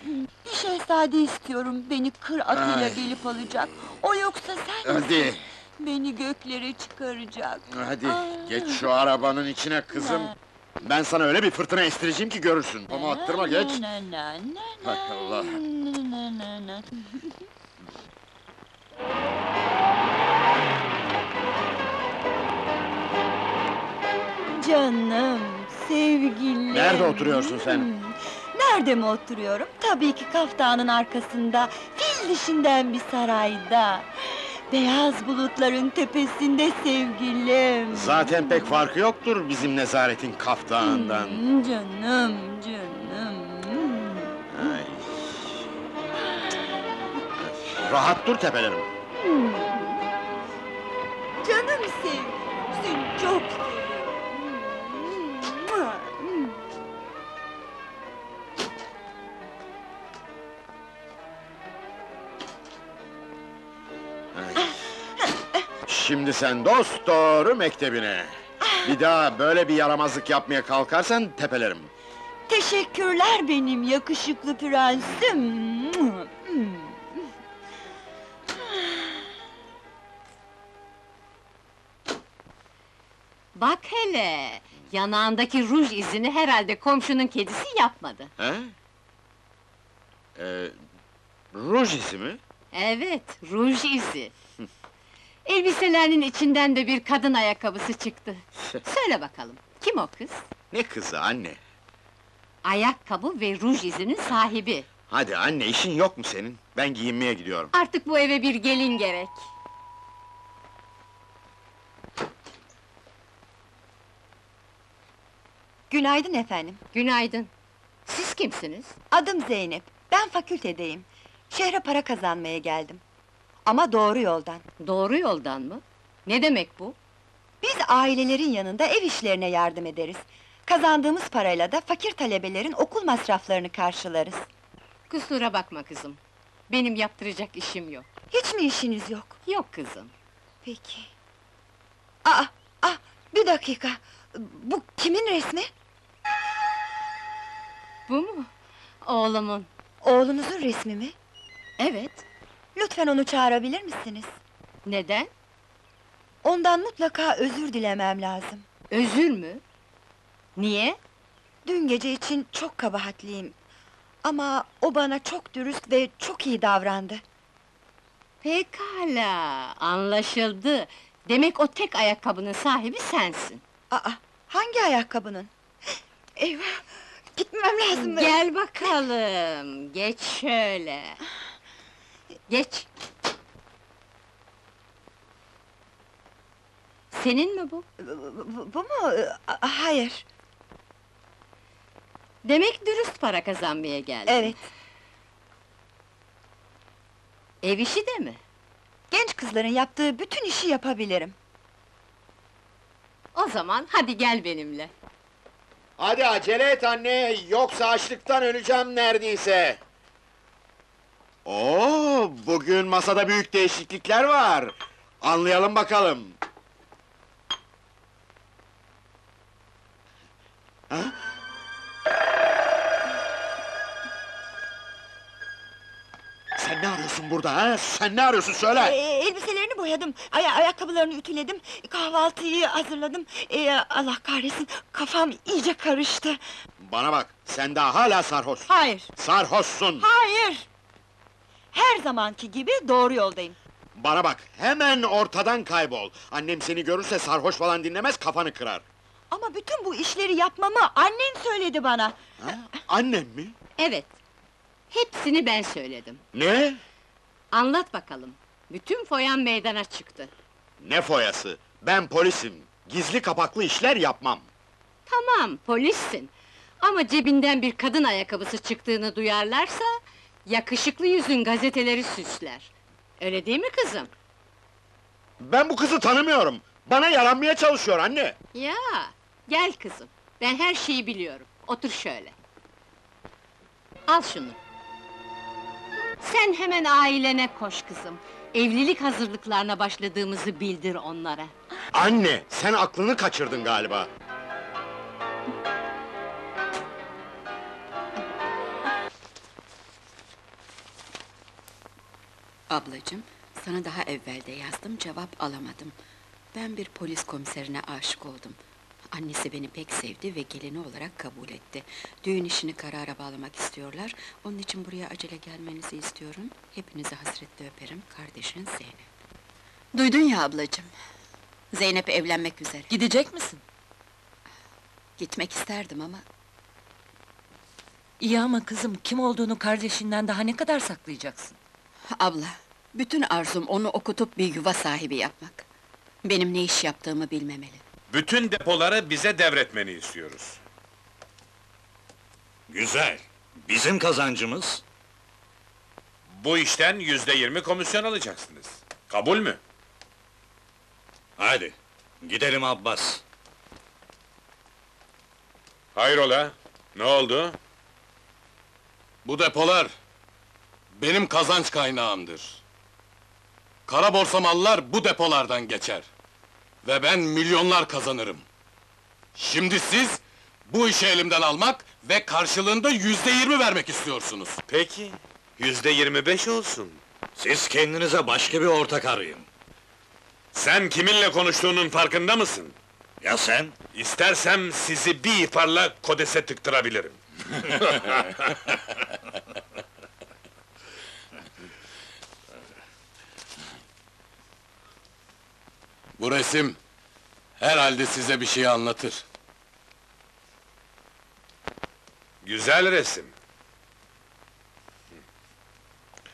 Bir şehzade istiyorum, beni kır atıyla Ay. gelip alacak. O yoksa sen Hadi? Beni göklere çıkaracak. hadi, geç şu arabanın içine kızım! Ben sana öyle bir fırtına estireceğim ki görürsün! Ama attırma, geç! Hay Allah! Canım, sevgilim. Nerede oturuyorsun sen? Nerede mi oturuyorum? Tabii ki kaftanın arkasında, fil dişinden bir sarayda. Beyaz bulutların tepesinde sevgilim. Zaten pek farkı yoktur bizim nezaretin kaftağından! Hmm, Canım, canım. Hmm. Ay. Rahat dur tepelerim! Canım sevgilim, seni çok seviyorum. Şimdi sen dost doğru mektebine! Bir daha böyle bir yaramazlık yapmaya kalkarsan tepelerim! Teşekkürler benim yakışıklı prensim. Bak hele! Yanağındaki ruj izini herhalde komşunun kedisi yapmadı. He? Ee, ruj izi mi? Evet, ruj izi. Elbiselerinin içinden de bir kadın ayakkabısı çıktı. Söyle bakalım, kim o kız? Ne kızı anne? Ayakkabı ve ruj izinin sahibi. Hadi anne işin yok mu senin? Ben giyinmeye gidiyorum. Artık bu eve bir gelin gerek. Günaydın efendim. Günaydın. Siz kimsiniz? Adım Zeynep. Ben fakültedeyim. Şehre para kazanmaya geldim. Ama doğru yoldan. Doğru yoldan mı? Ne demek bu? Biz ailelerin yanında ev işlerine yardım ederiz. Kazandığımız parayla da fakir talebelerin okul masraflarını karşılarız. Kusura bakma kızım. Benim yaptıracak işim yok. Hiç mi işiniz yok? Yok kızım. Peki. Aa, ah, bir dakika. Bu kimin resmi? Bu mu? Oğlumun. Oğlunuzun resmi mi? Evet. Lütfen onu çağırabilir misiniz? Neden? Ondan mutlaka özür dilemem lazım. Özür mü? Niye? Dün gece için çok kabahatliyim. Ama o bana çok dürüst ve çok iyi davrandı. Pekala, anlaşıldı. Demek o tek ayakkabının sahibi sensin. Aa, hangi ayakkabının? Eyvah! Gitmem lazım. benim. Gel bakalım, geç şöyle. Geç. Senin mi bu? Bu, bu- mu? Hayır. Demek dürüst para kazanmaya geldin. Evet. Ev işi de mi? Genç kızların yaptığı bütün işi yapabilirim. O zaman hadi gel benimle. Hadi acele et anne, yoksa açlıktan öleceğim neredeyse! Oo, bugün masada büyük değişiklikler var! Anlayalım bakalım! Ha? Sen ne arıyorsun burada ha? Sen ne arıyorsun söyle! Ee, elbiselerini boyadım, aya ayakkabılarını ütüledim, kahvaltıyı hazırladım. Ee, Allah kahretsin, kafam iyice karıştı. Bana bak, sen daha hala sarhoşsun. Hayır, Sarhoşsun! hayır! Her zamanki gibi doğru yoldayım. Bana bak, hemen ortadan kaybol! Annem seni görürse sarhoş falan dinlemez, kafanı kırar! Ama bütün bu işleri yapmamı annen söyledi bana. Ha? Annem mi? Evet. Hepsini ben söyledim. Ne? Anlat bakalım. Bütün foyan meydana çıktı. Ne foyası? Ben polisim. Gizli kapaklı işler yapmam. Tamam, polissin. Ama cebinden bir kadın ayakkabısı çıktığını duyarlarsa... ...yakışıklı yüzün gazeteleri süsler. Öyle değil mi kızım? Ben bu kızı tanımıyorum. Bana yaranmaya çalışıyor anne. Ya, gel kızım. Ben her şeyi biliyorum. Otur şöyle. Al şunu. Sen hemen ailene koş kızım. Evlilik hazırlıklarına başladığımızı bildir onlara. Anne, sen aklını kaçırdın galiba. Ablacığım, sana daha evvel de yazdım, cevap alamadım. Ben bir polis komiserine aşık oldum. Annesi beni pek sevdi ve gelini olarak kabul etti. Düğün işini karara bağlamak istiyorlar. Onun için buraya acele gelmenizi istiyorum. Hepinizi hasretle öperim. Kardeşin Zeynep. Duydun ya ablacığım. Zeynep evlenmek üzere. Gidecek misin? Gitmek isterdim ama İyi ama kızım, kim olduğunu kardeşinden daha ne kadar saklayacaksın? Abla, bütün arzum onu okutup bir yuva sahibi yapmak. Benim ne iş yaptığımı bilmemeli. Bütün depoları bize devretmeni istiyoruz. Güzel. Bizim kazancımız? Bu işten yüzde yirmi komisyon alacaksınız. Kabul mü? Hadi, gidelim Abbas. Hayrola? Ne oldu? Bu depolar benim kazanç kaynağımdır. Kara borsa mallar bu depolardan geçer. Ve ben milyonlar kazanırım. Şimdi siz bu işi elimden almak ve karşılığında yüzde yirmi vermek istiyorsunuz. Peki, yüzde yirmi beş olsun. Siz kendinize başka bir ortak arayın. Sen kiminle konuştuğunun farkında mısın? Ya sen? İstersem sizi bir ihbarla kodese tıktırabilirim. Bu resim herhalde size bir şey anlatır. Güzel resim.